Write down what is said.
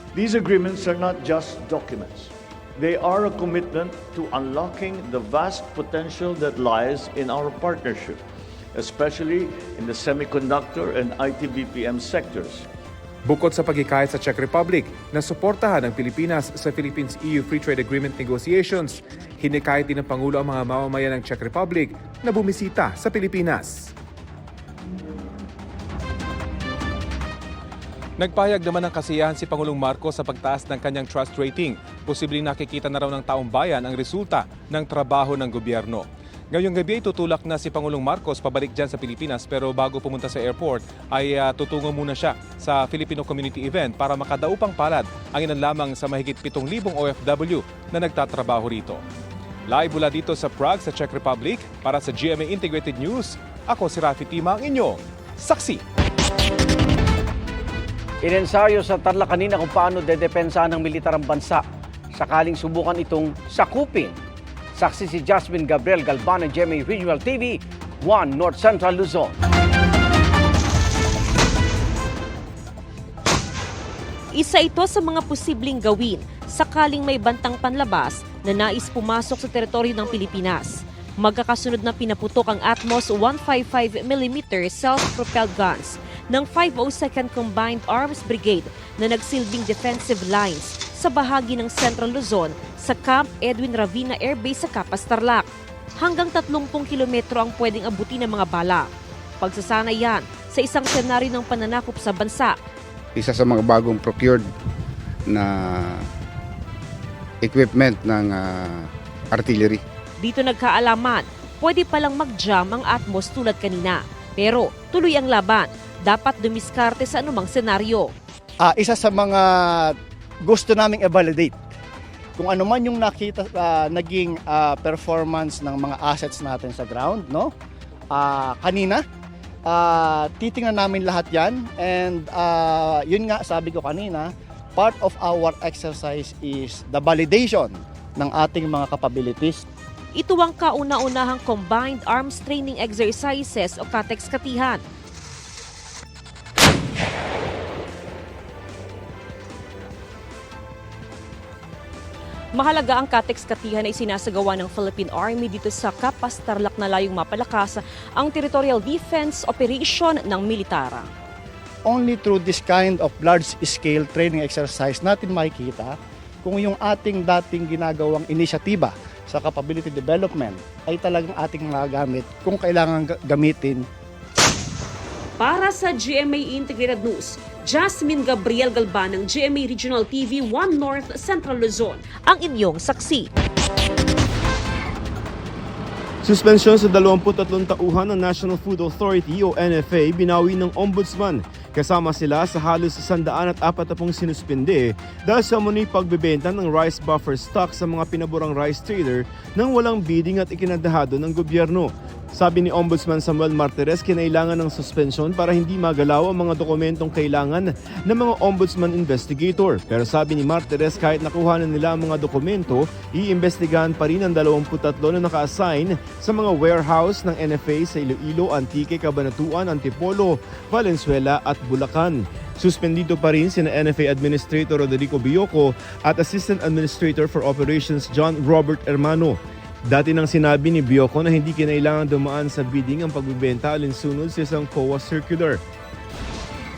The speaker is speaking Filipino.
These agreements are not just documents. They are a commitment to unlocking the vast potential that lies in our partnership, especially in the semiconductor and IT BPM sectors. Bukod sa pagkikayat sa Czech Republic na suportahan ng Pilipinas sa Philippines-EU Free Trade Agreement negotiations, hinikayat din ng Pangulo ang mga mamamayan ng Czech Republic na bumisita sa Pilipinas. Nagpahayag naman ng kasiyahan si Pangulong Marcos sa pagtaas ng kanyang trust rating. Posibleng nakikita na raw ng taong bayan ang resulta ng trabaho ng gobyerno. Ngayong gabi ay tutulak na si Pangulong Marcos pabalik dyan sa Pilipinas pero bago pumunta sa airport ay uh, tutungo muna siya sa Filipino Community Event para makadaupang palad ang ilan lamang sa mahigit 7,000 OFW na nagtatrabaho rito. Live mula dito sa Prague sa Czech Republic para sa GMA Integrated News, ako si Rafi Tima, ang inyong saksi. Inensayo sa Tarlac kanina kung paano dedepensahan ng militar ang bansa sakaling subukan itong sakupin. Saksi si Jasmine Gabriel Galvan ng GMA Regional TV, 1 North Central Luzon. Isa ito sa mga posibleng gawin sakaling may bantang panlabas na nais pumasok sa teritoryo ng Pilipinas. Magkakasunod na pinaputok ang Atmos 155mm self-propelled guns ng 502nd Combined Arms Brigade na nagsilbing defensive lines sa bahagi ng Central Luzon sa Camp Edwin Ravina Air Base sa Capas, Tarlac. Hanggang 30 kilometro ang pwedeng abutin ng mga bala. Pagsasana yan sa isang senaryo ng pananakop sa bansa isa sa mga bagong procured na equipment ng ah, artillery. Dito nagkaalaman, pwede palang mag-jam ang Atmos tulad kanina. Pero tuloy ang laban. Dapat dumiskarte sa anumang senaryo. Ah, isa sa mga gusto naming i-validate kung ano man yung nakita ah, naging ah, performance ng mga assets natin sa ground, no? Ah, kanina ah, titingnan namin lahat 'yan and ah, yun nga sabi ko kanina, part of our exercise is the validation ng ating mga capabilities Ito ang kauna-unahang Combined Arms Training Exercises o KATEX-katihan. Mahalaga ang KATEX-katihan ay sinasagawa ng Philippine Army dito sa Kapas Tarlac na layong mapalakas ang territorial defense operation ng militara. only through this kind of large scale training exercise natin makikita kung yung ating dating ginagawang inisyatiba sa capability development ay talagang ating magagamit kung kailangan ga- gamitin Para sa GMA Integrated News, Jasmine Gabriel Galban ng GMA Regional TV 1 North Central Luzon, ang inyong saksi. Suspensyon sa 23 tauhan ng National Food Authority o NFA binawi ng Ombudsman. Kasama sila sa halos 140 sinuspinde dahil sa muni pagbebenta ng rice buffer stock sa mga pinaborang rice trader nang walang bidding at ikinadahado ng gobyerno. Sabi ni Ombudsman Samuel Martires, kinailangan ng suspensyon para hindi magalaw ang mga dokumentong kailangan ng mga ombudsman investigator. Pero sabi ni Martires, kahit nakuha na nila ang mga dokumento, iimbestigahan pa rin ang 23 na naka-assign sa mga warehouse ng NFA sa Iloilo, Antique, Cabanatuan, Antipolo, Valenzuela at Bulacan. Suspendido pa rin sina NFA Administrator Rodrigo Bioco at Assistant Administrator for Operations John Robert Hermano. Dati nang sinabi ni Bioco na hindi kinailangan dumaan sa bidding ang pagbebenta alinsunod sa isang COA circular.